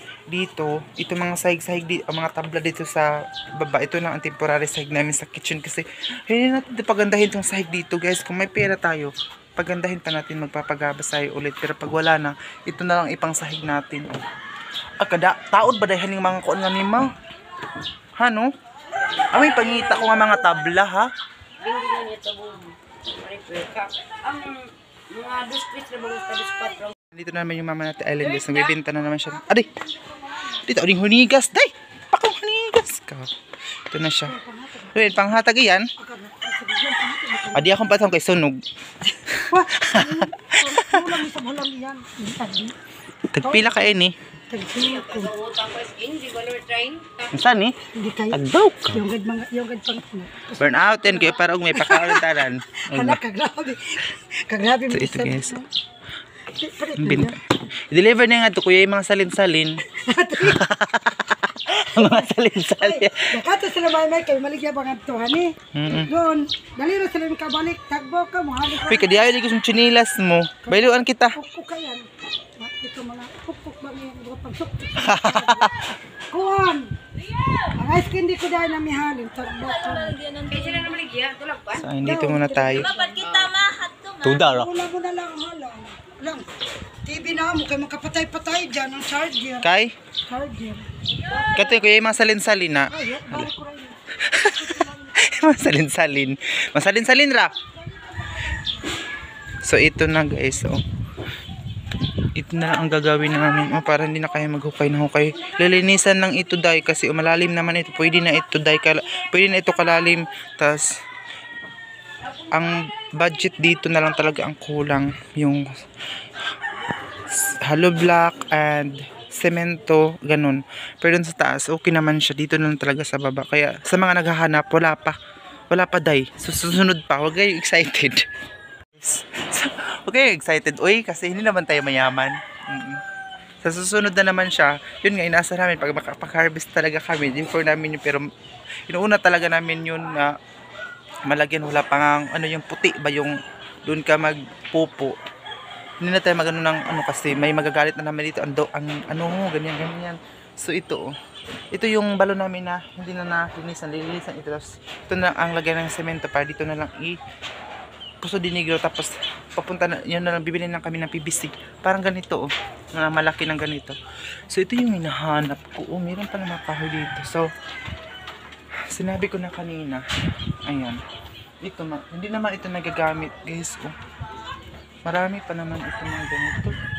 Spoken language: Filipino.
Dito, ito mga sahig-sahig, mga tabla dito sa baba, ito lang ang temporary sahig namin sa kitchen kasi hindi natin pagandahin tong sahig dito guys. Kung may pera tayo, pagandahin pa natin magpapagabas tayo ulit. Pero pag wala na, ito na lang ipang sahig natin. Oh. Ah, kada, taod ba dahil mga kuan nga nima? Ha, no? Ah, may pangita ko nga mga tabla, ha? Ang mga na bagus tadi patro. Dito na naman yung mama natin Ellen guys. Nagbibenta na naman siya. Aday! Dito, uling hunigas. Day! Pakong hunigas ka. Ito na siya. Wait, panghatag iyan. Adi akong patang kay sunog. Tagpila ka eh ni. Tagsiyo ko. Trying. Saan kayo. Tagdaw ka. Yung gad mga, yung gad pang. Burn out yan kayo para may pakalantaran. Hala, kagrabe. Kagrabe mo ito guys. Palit na Bin yan. I-deliver na nga ito kuya yung mga salin-salin. mga salin-salin. Nakato sila may may kay maligya bang adtuhan eh. Mm-mm. Doon, dali na sila makabalik. Tagbo ka, ka. Uy, kadiyayo di ko yung chinilas mo. Bailuan kita. Pukpuk ka yan. Ito mga pukpuk ba niya, mga pagsuktok. Kuhan! Ang ice cream di ko dahil na mihalin. Tagbo ka. Kaya sila naman ligya, tulak pa. So, dito muna tayo. Wala mo na lang hala. Lang. TV na mo, kay makapatay-patay dyan ang charger. Kay? Charger. Kato ko yung mga salin-salin na. Ay, balik ko rin. mga salin-salin. Masalin-salin ra. So, ito na guys. Oh. Ito na ang gagawin namin. Oh, para hindi na kayo maghukay na hukay. Lilinisan lang ito dahil kasi umalalim naman ito. Pwede na ito dahil pwede na ito kalalim. Tapos, ang budget dito na lang talaga ang kulang. Yung hollow block and semento, ganun. Pero sa taas, okay naman siya. Dito na lang talaga sa baba. Kaya sa mga naghahanap, wala pa. Wala pa, day. Susunod pa. Huwag kayo excited. Huwag kayo excited. Uy, kasi hindi naman tayo mayaman. Mm-mm. Sa susunod na naman siya, yun nga, inaasa namin, pag makapag-harvest talaga kami, before namin yun, pero inuuna talaga namin yun na malagyan, wala pa nga, ano yung puti ba yung doon ka magpupo. Hindi na tayo magano ng ano kasi may magagalit na naman dito ang, ang ano ganyan ganyan. So ito oh. Ito yung balon namin na hindi na nakinisan, lilinisan ito. Tapos ito na ang lagyan ng semento para dito na lang i puso dinigro tapos papunta na yun na lang bibili lang kami ng PVC. Parang ganito oh. Na malaki ng ganito. So ito yung hinahanap ko. Oh, meron pa naman kahoy dito. So sinabi ko na kanina. Ayan. Ito ma, hindi naman ito nagagamit, guys. Oh. Marami pa naman ito mga ganito.